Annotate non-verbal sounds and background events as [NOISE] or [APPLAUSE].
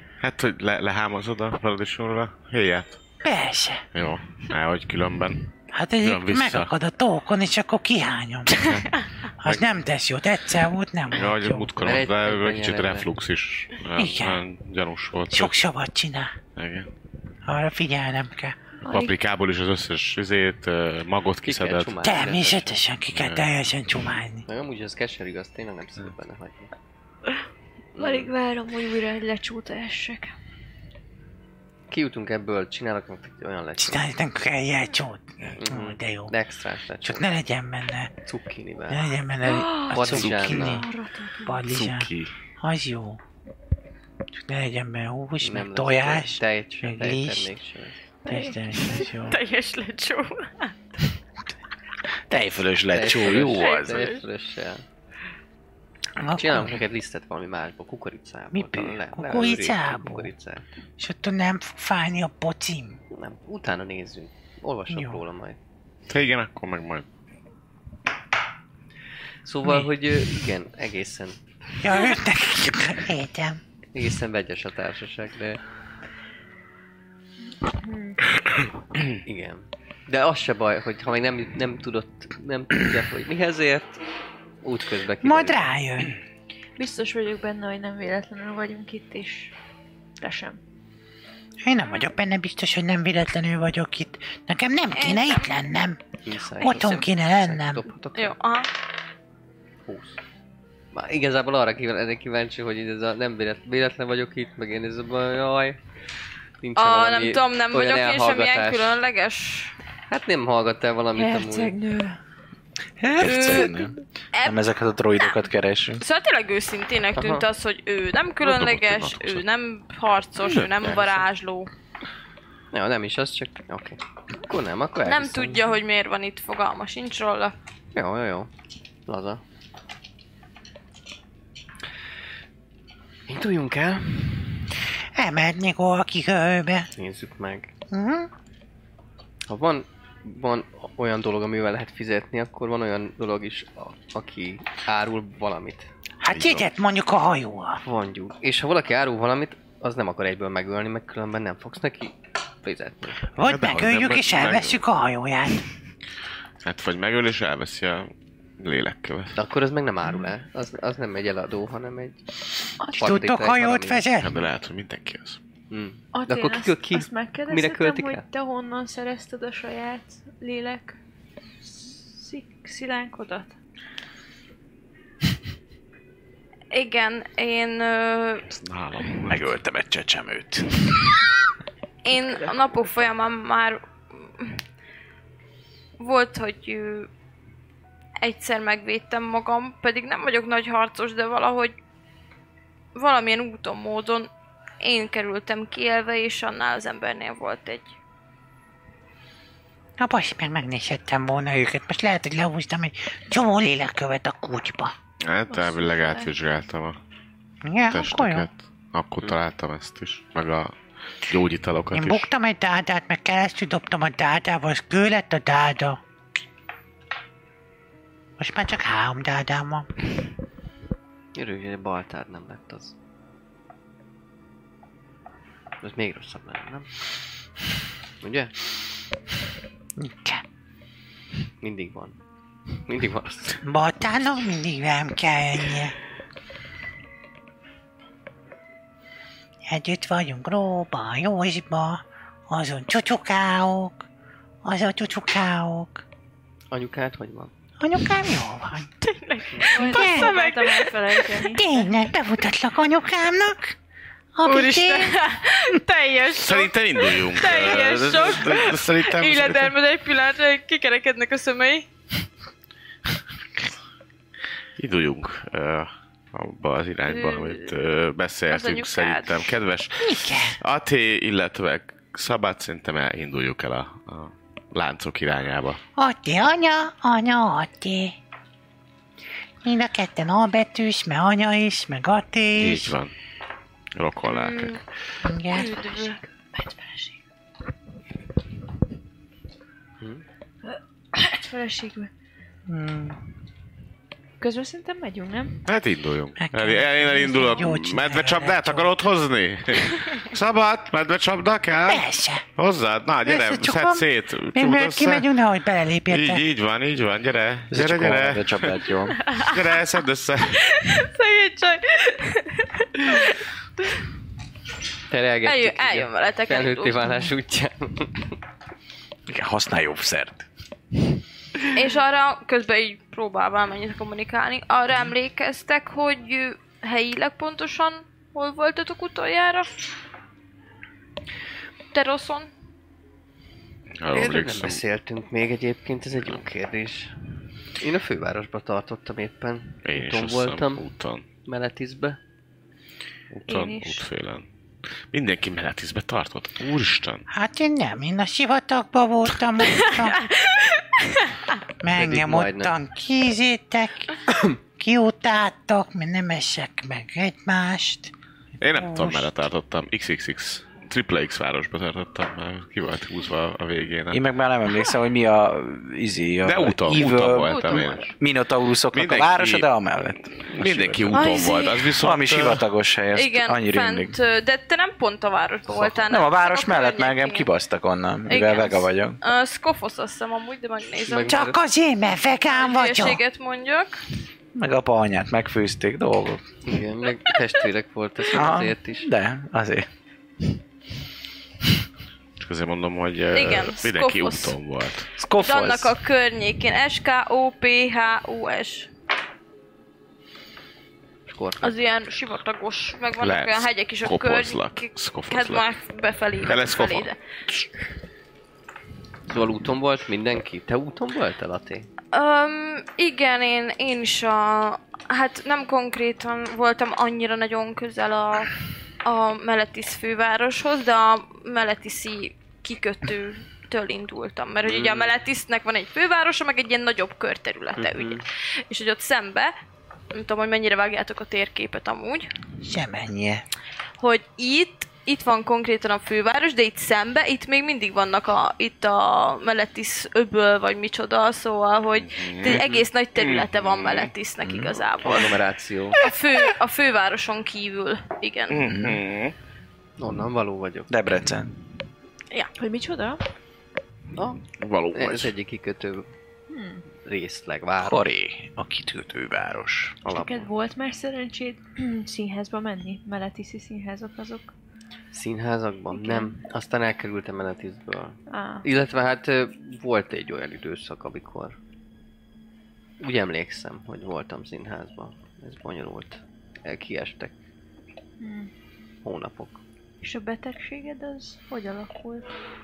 Hát, hogy le, lehámozod a paradicsomról a héját? Persze. Jó. Nehogy különben. Hát Jön egy vissza. megakad a tókon, és akkor kihányom. Az nem tesz jót, egyszer volt, nem Ja, volt hogy jó. múltkor Mert ott egy- le, egy kicsit lenne. reflux is. eh, Igen. eh, Gyanús volt. Sok savat csinál. Igen. Arra figyelnem kell. A paprikából is az összes izét, eh, magot Ki kell kiszedett. csumálni, rendesen. Természetesen ki kell teljesen csomálni. Meg amúgy ez keserű, azt tényleg nem szabad benne [LAUGHS] hagyni. Alig várom, hogy újra egy lecsót essek. Kijutunk ebből, csinálok nektek egy olyan lecsót. Csinálni nem kell jelcsót. Mhm. De jó. De extrás lecsót. Csak ne legyen benne, ne Cukkinivel. legyen benne [GASPS] a Parizsánna. cukkini, parizsán. Cuki. Az jó. Csak ne legyen benne hús, meg lesz tojás. Tejet sem, meg tejet liszt. sem, mégsem. Teljesen ez jó. Teljes lecsó. Tejfölös lecsó, Tejfölös- jó az. tejfölössel. Csinálunk Akkor, neked lisztet valami másból, kukoricából. Miből? talán le- Kukoricából? leömrítjük Kukoricát. és attól nem fog fájni a pocim. Nem, utána nézzünk. Olvasok Jó. róla majd. Ha igen, akkor meg majd. Szóval, Mi? hogy ö, igen, egészen, Ja, [LAUGHS] őt nekik étem. egészen vegyes a társaság, de... Hmm. Igen. De az se baj, hogy ha még nem, nem tudott, nem tudja, hogy mihez ért, útközben kiderül. Majd rájön. Biztos vagyok benne, hogy nem véletlenül vagyunk itt, és te sem. Én nem vagyok benne biztos, hogy nem véletlenül vagyok itt. Nekem nem kéne itt lennem. Insight. Otthon kéne lennem. Dobhatok Jó, aha. 20. Már igazából arra kív- lennék kíváncsi, hogy így ez a nem véletlen, véletlen vagyok itt, meg én ez a baj, jaj. Nincs A, nem tudom, nem vagyok én semmilyen különleges. Hát nem hallgattál valamit amúgy. Hercegnő. Egyszerűen. Nem ezeket a droidokat keresünk. Szóval tényleg őszintének tűnt Aha. az, hogy ő nem különleges, ő nem harcos, ő nem varázsló. Ja, nem is, az csak... Oké. Okay. Akkor nem, akkor Nem elhiszem. tudja, hogy miért van itt, fogalma sincs róla. Jó, jó, jó. Laza. Induljunk el. Elmehetnék hol a kikövőbe. Nézzük meg. Mhm. Ha van, van olyan dolog, amivel lehet fizetni, akkor van olyan dolog is, a, aki árul valamit. Hát jegyet mondjuk a hajóra. Mondjuk. És ha valaki árul valamit, az nem akar egyből megölni, meg különben nem fogsz neki fizetni. Vagy Hát dehogy, megöljük de és meg- elveszük a hajóját. Hát vagy megöl és elveszi a lélekkövet. De akkor az meg nem árul el. Az, az nem egy eladó, hanem egy... És fordít tudtok egy hajót valami. Hát vezetni? de lehet, hogy mindenki az. Mm. Attén, De akkor ki, azt, ki, azt megkérdezhetem, költik hogy el? te honnan szerezted a saját lélek szik- szilánkodat? Igen, én, ö, Nálam. Megöltem egy csecsemőt. én a napok folyamán már volt, hogy ö, egyszer megvédtem magam, pedig nem vagyok nagy harcos, de valahogy valamilyen úton, módon én kerültem ki élve, és annál az embernél volt egy Na basz, meg megnézhettem volna őket. Most lehet, hogy lehúztam egy csomó lélekkövet a kutyba. Hát elvileg átvizsgáltam a Igen, akkor jó. testeket. Akkor Hm. találtam ezt is. Meg a gyógyitalokat Én is. buktam egy dádát, meg keresztül dobtam a dádába, az kő lett a dáda. Most már csak három dádám van. Örülj, hogy a baltád nem lett az. Ez még rosszabb lenne, nem? Ugye? Nincsen. Mindig van. Mindig van rossz. Baltának mindig nem kell ennie. Együtt vagyunk Róba, Józsiba, azon csucsukáok, azon csucsukáok. Anyukád hogy van? Anyukám jó van. Bassza meg! elfelejteni. Tényleg, bemutatlak anyukámnak. Úristen, [LAUGHS] teljes sok Szerintem induljunk. [LAUGHS] Teljes Ö, sok. de- de- de Szerintem... illedelmed egy pillanatra, kikerekednek a szemei. Induljunk ö, abba az irányba, Ö, amit ö, beszéltünk anyukád. szerintem. Kedves Igen. Até, illetve Szabát szerintem elinduljuk el a, a láncok irányába. Atti anya, anya Atti. Mind a ketten A betűs, meg anya is, meg Atti Így is. van. Rokon Hm. lelkek. Igen. Üdv. Egy feleségül. Mm. Közben szerintem megyünk, nem? Hát induljunk. El El, kell. el, én Jó elindulok. csinálod, Medvecsapdát Robi. akarod [LAUGHS] hozni? Szabad, medvecsapda kell? Persze. Hozzád? Na, gyere, Persze, csak szedd van- szét. Mi csukd mert össze. kimegyünk, nehogy Így, belelépjetek. így van, így van, gyere, Ez gyere, csak gyere, olyan, gyere, de csapdát, jó. gyere, szedd össze. Szegény csaj. Terelgettük. Eljön, így a eljön veletek. Felnőtté elindul. válás útján. Igen, használj jobb szert. És arra közben így próbálvál mennyit kommunikálni. Arra emlékeztek, hogy ö, helyileg pontosan hol voltatok utoljára? Teraszon? Arról Erről nem emlékszem. beszéltünk még egyébként, ez egy jó kérdés. Én a fővárosba tartottam éppen. Én is Úton azt hiszem, voltam, Úton, Meletizbe. úton, Én is. útfélen. Mindenki menetízbe tartott. Úristen. Hát én nem, én a sivatagba voltam, [LAUGHS] voltam. Pedig Mengem majdnem. ottan [COUGHS] kízétek, kiutáltak, mert nem esek meg egymást. Én nem tudom, Most. merre tartottam. XXX. Triple X városba tartottam, mert ki volt húzva a végén. Én meg már nem emlékszem, hogy mi a... Izé, a De úton, Evil úton voltam úton én. is. Minotaurusoknak Mindenki- a városa, de amellett. Mindenki A izé, úton Ajzi. volt, az viszont... Valami ö, sivatagos hely, ezt Igen, annyira fent, emlékszem. ö, de te nem pont a városban voltál. Nem, a város csak mellett már engem környékén. kibasztak onnan, mivel Igen. vega vagyok. Ö, Scophos azt hiszem amúgy, de megnézem. Meg- Csak azért, mert vegán vagyok. Hülyeséget mondjak. Meg apa anyát megfőzték dolgok. Igen, meg testvérek voltak Ah. Aha, azért is. De, azért. Csak azért mondom, hogy ö, Igen, mindenki Scophos. úton volt. De annak Scophos. a környékén. S-K-O-P-H-U-S. Skorpion. Az ilyen sivatagos, meg vannak Lehet olyan hegyek is a kopozlak, környékhez szkofozlak. már befelé. Te lesz befelé, kofa. de- Szóval úton volt mindenki? Te úton voltál, Até? Öm, igen, én, én is a... Hát nem konkrétan voltam annyira nagyon közel a, a Meletis fővároshoz, de a Meletiszi kikötőtől indultam, mert hogy ugye a Meletisznek van egy fővárosa, meg egy ilyen nagyobb körterülete, Mhm. ugye. És hogy ott szembe, nem tudom, hogy mennyire vágjátok a térképet amúgy, Semennyie. hogy itt, itt van konkrétan a főváros, de itt szembe, itt még mindig vannak a, itt a Meletis öböl, vagy micsoda, szóval, hogy itt egy egész nagy területe van Meletisznek igazából. Agglomeráció. A, fő, a fővároson kívül, igen. Onnan való vagyok. Debrecen. Hogy micsoda? Na, Való ez vagy. egyik kikötő részleg, vár. Koré, a kitűtőváros. Neked volt már szerencséd [CLEARS THROAT] színházba menni? Meletiszi színházak azok? Színházakban? Igen. Nem. Aztán elkerültem Menetizből. Á, Illetve hát ö, volt egy olyan időszak, amikor úgy emlékszem, hogy voltam színházban. Ez bonyolult. El- Kiestek hm. hónapok. És a betegséged az hogy alakult